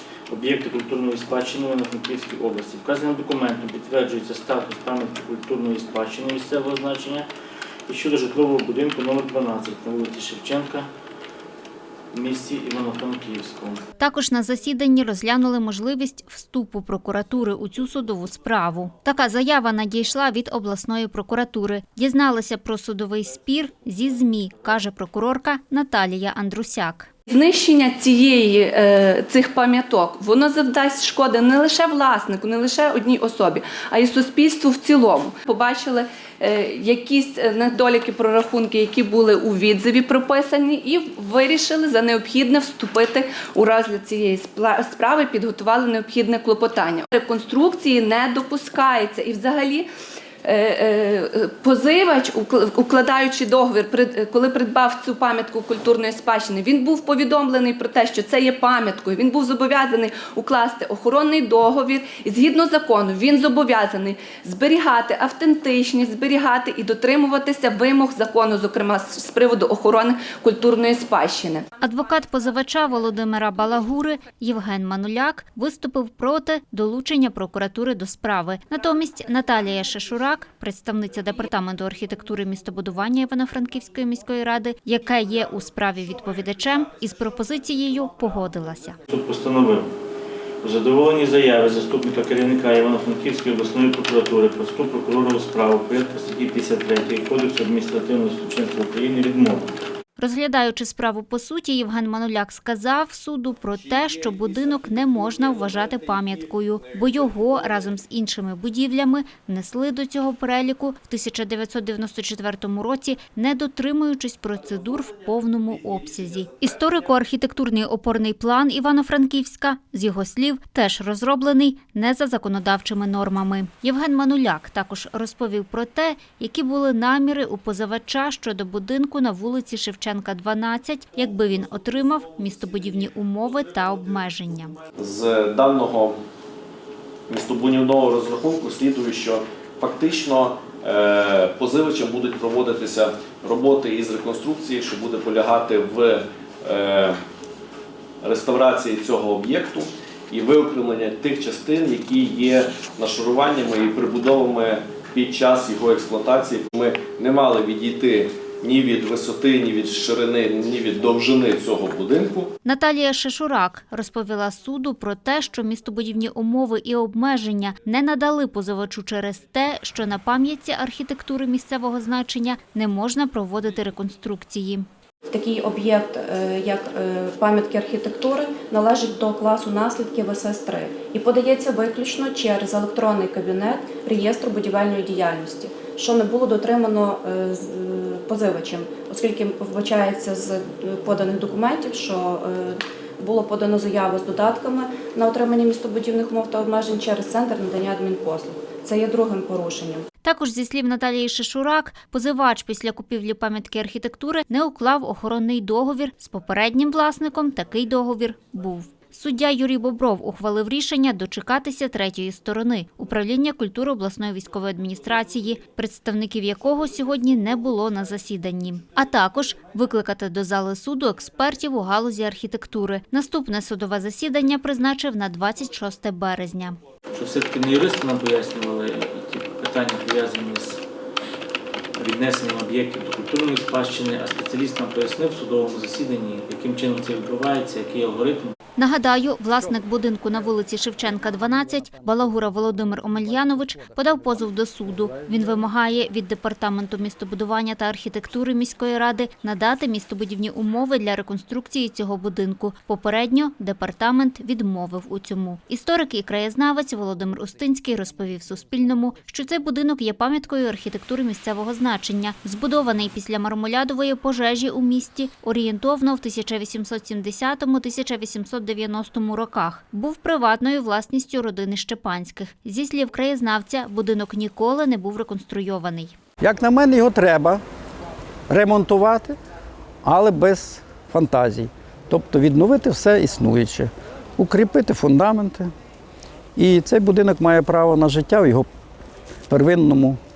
об'єкти культурної спадщини на Франківській області. Вказаним документом підтверджується статус пам'ятки культурної спадщини місцевого значення і щодо житлового будинку номер 12 на вулиці Шевченка в місті Івано-Франківському. Також на засіданні розглянули можливість вступу прокуратури у цю судову справу. Така заява надійшла від обласної прокуратури. Дізналися про судовий спір зі ЗМІ, каже прокурорка Наталія Андрусяк. Знищення цієї е, цих пам'яток воно завдасть шкоди не лише власнику, не лише одній особі, а й суспільству в цілому. Побачили е, якісь е, недоліки прорахунки, які були у відзиві прописані, і вирішили за необхідне вступити у розгляд цієї справи. Підготували необхідне клопотання. Реконструкції не допускається і взагалі. Е, е, Позивач, укл- укладаючи договір, коли придбав цю пам'ятку культурної спадщини, він був повідомлений про те, що це є пам'яткою. Він був зобов'язаний укласти охоронний договір, і згідно закону він зобов'язаний зберігати автентичність, зберігати і дотримуватися вимог закону, зокрема з приводу охорони культурної спадщини. Адвокат позивача Володимира Балагури Євген Мануляк виступив проти долучення прокуратури до справи. Натомість Наталія Шешурак, представниця департаменту архітектури містобудування Івано-Франківської міської ради, яка є у справі відповідачем, із пропозицією погодилася. Суд постановив у задоволенні заяви заступника керівника Івано-Франківської обласної прокуратури про вступ прокурора у справу порядку статті 53 Кодексу адміністративного судочинства України відмовити. Розглядаючи справу по суті, Євген Мануляк сказав суду про те, що будинок не можна вважати пам'яткою, бо його разом з іншими будівлями внесли до цього переліку в 1994 році, не дотримуючись процедур в повному обсязі. Історико-архітектурний опорний план Івано-Франківська, з його слів, теж розроблений не за законодавчими нормами. Євген Мануляк також розповів про те, які були наміри у позивача щодо будинку на вулиці Шевченка, 12, якби він отримав містобудівні умови та обмеження. З даного містобудівного розрахунку слідує, що фактично е, позивачем будуть проводитися роботи із реконструкції, що буде полягати в е, реставрації цього об'єкту і виокремлення тих частин, які є нашаруваннями і прибудовами під час його експлуатації. Ми не мали відійти ні від висоти, ні від ширини, ні від довжини цього будинку. Наталія Шишурак розповіла суду про те, що містобудівні умови і обмеження не надали позивачу через те, що на пам'ятці архітектури місцевого значення не можна проводити реконструкції. Такий об'єкт, е, як е, пам'ятки архітектури, належить до класу наслідків СС-3 і подається виключно через електронний кабінет реєстру будівельної діяльності, що не було дотримано е, позивачем, оскільки вбачається з поданих документів, що було подано заяву з додатками на отримання містобудівних умов та обмежень через центр надання адмінпослуг. Це є другим порушенням. Також, зі слів Наталії Шишурак, позивач після купівлі пам'ятки архітектури не уклав охоронний договір з попереднім власником. Такий договір був. Суддя Юрій Бобров ухвалив рішення дочекатися третьої сторони управління культури обласної військової адміністрації, представників якого сьогодні не було на засіданні, а також викликати до зали суду експертів у галузі архітектури. Наступне судове засідання призначив на 26 березня. Що все-таки не юристи нам пояснювали питання пов'язані з віднесенням об'єктів до культурної спадщини, а спеціаліст нам пояснив в судовому засіданні, яким чином це відбувається, який алгоритм. Нагадаю, власник будинку на вулиці Шевченка, 12, Балагура Володимир Омельянович, подав позов до суду. Він вимагає від департаменту містобудування та архітектури міської ради надати містобудівні умови для реконструкції цього будинку. Попередньо департамент відмовив у цьому. Історик і краєзнавець Володимир Устинський розповів Суспільному, що цей будинок є пам'яткою архітектури місцевого значення, збудований після мармолядової пожежі у місті орієнтовно в 1870-1890 1890 роках. Був приватною власністю родини Щепанських. Зі слів краєзнавця, будинок ніколи не був реконструйований. Як на мене, його треба ремонтувати, але без фантазій. Тобто відновити все існуюче, укріпити фундаменти. І цей будинок має право на життя в його первинному